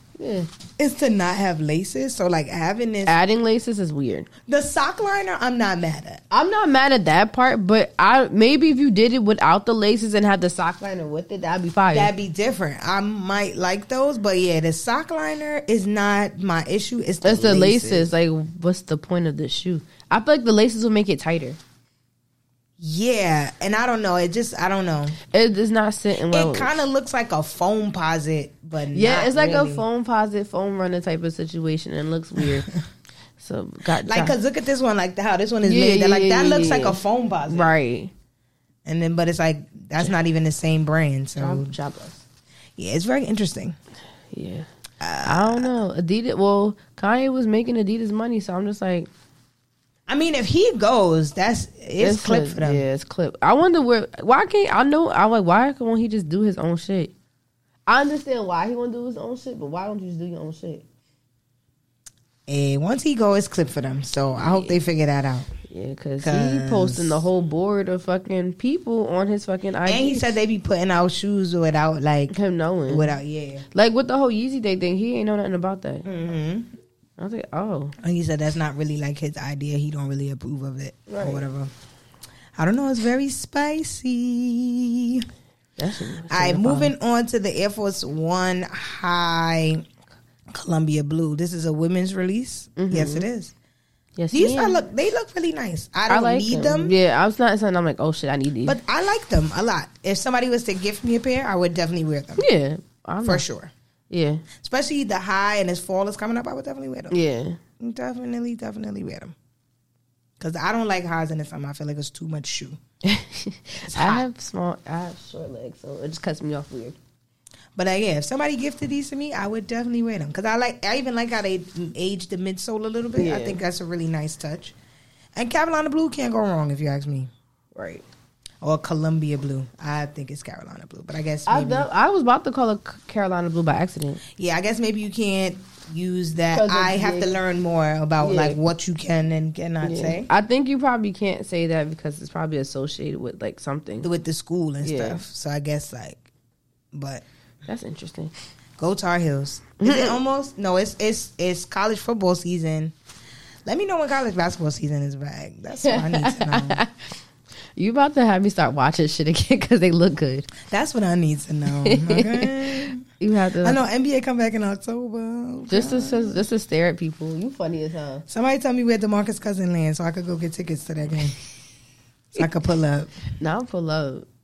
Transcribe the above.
Yeah. It's to not have laces. So like having this, Adding laces is weird. the sock liner, I'm not mad at. I'm not mad at that part, but I maybe if you did it without the laces and had the sock liner with it, that'd be fire. That'd be different. I might like those, but yeah, the sock liner is not my issue. It's the, That's the laces. laces. Like, what's the point of the shoe? I feel like the laces will make it tighter. Yeah, and I don't know. It just I don't know. It is not sitting well. it kind of looks like a foam posit, but yeah, not it's like really. a foam posit, foam runner type of situation, and it looks weird. so got Like, cause look at this one, like how this one is Yeah, made. That, like yeah, that yeah, looks yeah. like a foam posit, right. and then but it's like that's not even the same brand. So Job, job loss. yeah, it's very interesting. Yeah, I don't know. Adidas. Well, Kanye was making Adidas money, so I'm just like, I mean, if he goes, that's it's, clip a- for them. Yeah, it's clip. I wonder where. Why can't I know? I'm like, why won't he just do his own shit? I understand why he want to do his own shit, but why don't you just do your own shit? And once he goes, it's clip for them. So I hope they figure that out. Yeah, cause, he 'Cause- posting the whole board of fucking people on his fucking IG. And he said they be putting out shoes without like him knowing, without yeah. like with the whole Yeezy Day thing, he ain't know nothing about that. Mm-hmm. I was like, oh, And he said that's not really like his idea. He don't really approve of it Right. or whatever. I don't know. It's very spicy. that's. All right, moving on to the Air Force One High Columbia Blue. This is a women's release. Mm-hmm. Yes, it is. Yes, These ma'am. are look. They look really nice. I I don't like need them. them, Yeah, I was not saying I'm like, oh shit, I need these. but I like them a lot. If somebody was to gift me a pair, I would definitely wear them yeah, I'm for not- sure. Yeah, Especially the high and as fall is coming up, I would definitely wear them. yeah. Definitely, definitely wear them. Cause I don't like highs in the summer. I feel like it's too much shoe. I hot. have small, I have short legs, so it just cuts me off weird. But uh, yeah, if somebody gifted these to me, I would definitely wear them because I like. I even like how they aged the midsole a little bit. I Yeah. think that's a really nice touch. And Carolina blue can't go wrong if you ask me. Right. Or Columbia blue. I think it's Carolina blue, but I guess I maybe, thought- I was about to call it Carolina Blue by accident. yeah, I guess maybe you can't use that. 'Cause of I have to the- learn more about Yeah. like what you can and cannot Yeah. say I think you probably can't say that because it's probably associated with like something. with the school and Yeah. stuff. So I guess like, but That's interesting. Go Tar Heels. Is it almost? No, it's it's it's college football season. Let me know when college basketball season is back. That's what I need to know. You about to have me start watching shit again because they look good. That's what I need to know. Okay? You have to I know NBA come back in October. just to just to stare at people. You funny as hell. Somebody tell me where Demarcus Cousin land so I could go get tickets to that game. So I could pull up. Now I'm full up.